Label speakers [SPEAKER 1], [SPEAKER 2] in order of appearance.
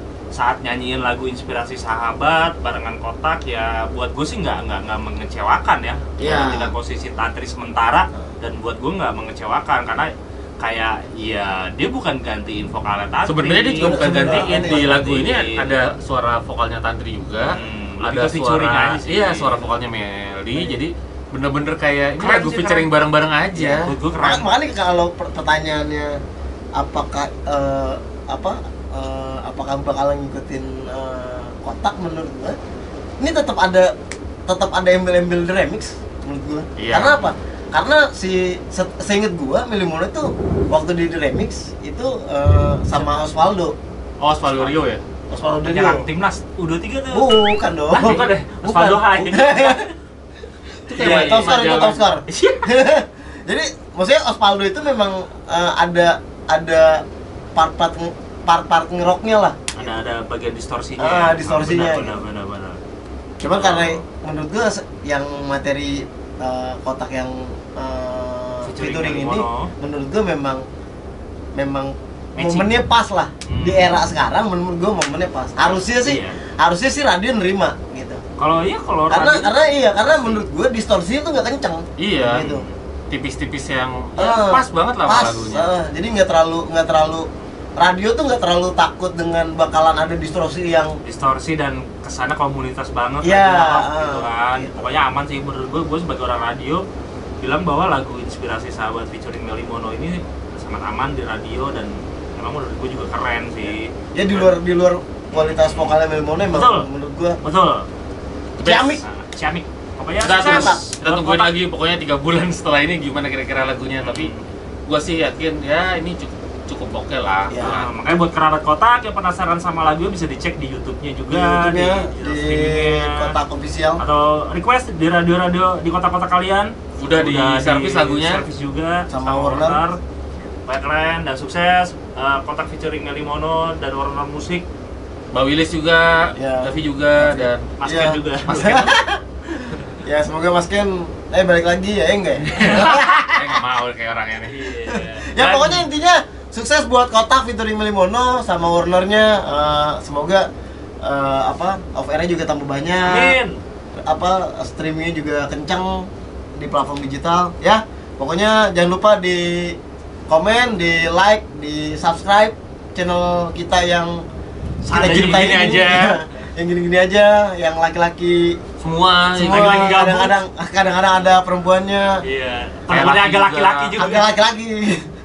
[SPEAKER 1] saat nyanyiin lagu inspirasi sahabat barengan kotak ya buat gue sih nggak nggak nggak mengecewakan ya
[SPEAKER 2] Iya.
[SPEAKER 1] dengan posisi tantri sementara dan buat gue nggak mengecewakan karena kayak ya dia bukan gantiin vokalnya tantri Iya,
[SPEAKER 3] sebenarnya dia juga bukan
[SPEAKER 2] Sebenarnya
[SPEAKER 3] gantiin di
[SPEAKER 2] gantiin.
[SPEAKER 3] lagu ini ada suara vokalnya Tantri juga
[SPEAKER 1] Hmm, lebih
[SPEAKER 3] ada
[SPEAKER 1] ke featuring aja
[SPEAKER 3] suara
[SPEAKER 1] sih.
[SPEAKER 3] iya suara vokalnya Meli jadi bener-bener kayak ini
[SPEAKER 1] Keren
[SPEAKER 3] lagu
[SPEAKER 1] sih,
[SPEAKER 3] featuring
[SPEAKER 1] keren.
[SPEAKER 3] bareng-bareng aja
[SPEAKER 1] buat gue Iya, keren
[SPEAKER 2] Mak- makanya Iya. kalau per- pertanyaannya apakah eh, apa eh, apakah bakal ngikutin eh, kotak menurut gue ini tetap ada tetap ada embel-embel The remix menurut gue
[SPEAKER 3] Iya.
[SPEAKER 2] karena apa karena si se seinget gue Mili Mono itu waktu di The remix itu eh,
[SPEAKER 1] Iya.
[SPEAKER 2] sama Osvaldo
[SPEAKER 3] oh Osvaldo Rio ya
[SPEAKER 2] Osvaldo
[SPEAKER 1] penyerang
[SPEAKER 2] Rio
[SPEAKER 1] timnas udah tiga tuh
[SPEAKER 2] Iya. bukan dong
[SPEAKER 1] Ah, bukan deh. Osvaldo Hai.
[SPEAKER 2] itu kayak
[SPEAKER 3] Iya,
[SPEAKER 2] top score itu
[SPEAKER 3] majalah.
[SPEAKER 2] top score
[SPEAKER 1] Iya.
[SPEAKER 2] jadi maksudnya Osvaldo itu memang eh, ada ada part-part nge- part-part ngeroknya lah
[SPEAKER 1] ada ada bagian distorsinya ya?
[SPEAKER 2] Ah, distorsinya.
[SPEAKER 1] benar benar benar, benar.
[SPEAKER 2] cuman karena
[SPEAKER 1] Oh.
[SPEAKER 2] menurut gue se- yang materi eh, kotak yang eh,
[SPEAKER 1] Featuring
[SPEAKER 2] featuring
[SPEAKER 1] dari
[SPEAKER 2] ini
[SPEAKER 1] Mono.
[SPEAKER 2] menurut gue memang memang
[SPEAKER 1] Matching.
[SPEAKER 2] momennya pas lah
[SPEAKER 1] Hmm.
[SPEAKER 2] di era sekarang menurut gue momennya pas harusnya sih
[SPEAKER 1] Iya.
[SPEAKER 2] harusnya sih radio nerima gitu
[SPEAKER 1] kalau ya kalau
[SPEAKER 2] karena
[SPEAKER 1] radio-
[SPEAKER 2] karena iya karena menurut gue distorsinya tuh nggak kenceng
[SPEAKER 3] iya
[SPEAKER 2] gitu
[SPEAKER 3] tipis-tipis yang
[SPEAKER 2] Eh,
[SPEAKER 3] Ya, pas banget lah sama
[SPEAKER 2] pas,
[SPEAKER 3] lagunya
[SPEAKER 2] eh, jadi nggak terlalu nggak terlalu radio tuh nggak terlalu takut dengan bakalan ada distorsi yang
[SPEAKER 1] distorsi dan kesana komunitas banget
[SPEAKER 2] Iya,
[SPEAKER 1] lagi ngelap gitu
[SPEAKER 2] ah,
[SPEAKER 1] kan
[SPEAKER 2] gitu.
[SPEAKER 1] pokoknya aman sih menurut gue gue sebagai orang radio bilang bahwa lagu inspirasi sahabat featuring Meli Mono ini sangat aman di radio dan emang menurut gue juga keren sih
[SPEAKER 2] ya di luar di luar kualitas vokalnya Mel Mono emang
[SPEAKER 1] Betul.
[SPEAKER 2] menurut gua
[SPEAKER 1] betul
[SPEAKER 2] Ciamik.
[SPEAKER 1] Nah, ciamik pokoknya
[SPEAKER 3] kita
[SPEAKER 2] Sama.
[SPEAKER 3] terus kita tungguin lagi pokoknya tiga bulan setelah ini gimana kira-kira lagunya tapi gua sih yakin ya ini cukup cukup oke lah
[SPEAKER 2] Iya.
[SPEAKER 3] Nah,
[SPEAKER 1] Nah, makanya buat kerabat kotak yang penasaran sama lagu bisa dicek di YouTube-nya
[SPEAKER 2] di
[SPEAKER 1] juga
[SPEAKER 2] YouTube ya
[SPEAKER 1] di,
[SPEAKER 2] di
[SPEAKER 1] streaming-nya.
[SPEAKER 2] kotak official
[SPEAKER 1] atau request di radio-radio di kota-kota kalian
[SPEAKER 3] Udah di servis lagunya.
[SPEAKER 1] servis juga
[SPEAKER 2] Sama Warner.
[SPEAKER 1] Baik, keren dan sukses Eh, kontak featuring Meli Mono dan Warner Musik
[SPEAKER 3] Mbak Wilis juga,
[SPEAKER 2] Iya.
[SPEAKER 3] Davi juga dan
[SPEAKER 1] Mas
[SPEAKER 2] Iya.
[SPEAKER 1] Ken juga
[SPEAKER 3] Mas Ken.
[SPEAKER 2] ya semoga Mas Ken eh balik lagi ya ya enggak ya?
[SPEAKER 3] Saya eh, nggak mau kayak orangnya nih.
[SPEAKER 1] Iya.
[SPEAKER 2] ya
[SPEAKER 1] Dan-
[SPEAKER 2] pokoknya intinya sukses buat kotak featuring Mel Mono sama Warnernya eh, semoga eh, apa off airnya juga tambah banyak
[SPEAKER 1] Amin
[SPEAKER 2] apa streamingnya juga kencang di platform digital ya pokoknya jangan lupa di komen di like di subscribe channel kita yang kita
[SPEAKER 1] Ada
[SPEAKER 2] cintai
[SPEAKER 1] gini-gini
[SPEAKER 2] ini.
[SPEAKER 1] aja.
[SPEAKER 2] yang gini-gini aja yang laki-laki
[SPEAKER 3] semua,
[SPEAKER 2] semua
[SPEAKER 1] lagi-lagi gabut.
[SPEAKER 2] kadang-kadang kadang-kadang ada perempuannya
[SPEAKER 1] Iya.
[SPEAKER 3] Kayak
[SPEAKER 1] Temennya
[SPEAKER 3] laki
[SPEAKER 1] agak laki-laki
[SPEAKER 3] juga.
[SPEAKER 1] juga.
[SPEAKER 2] ada laki-laki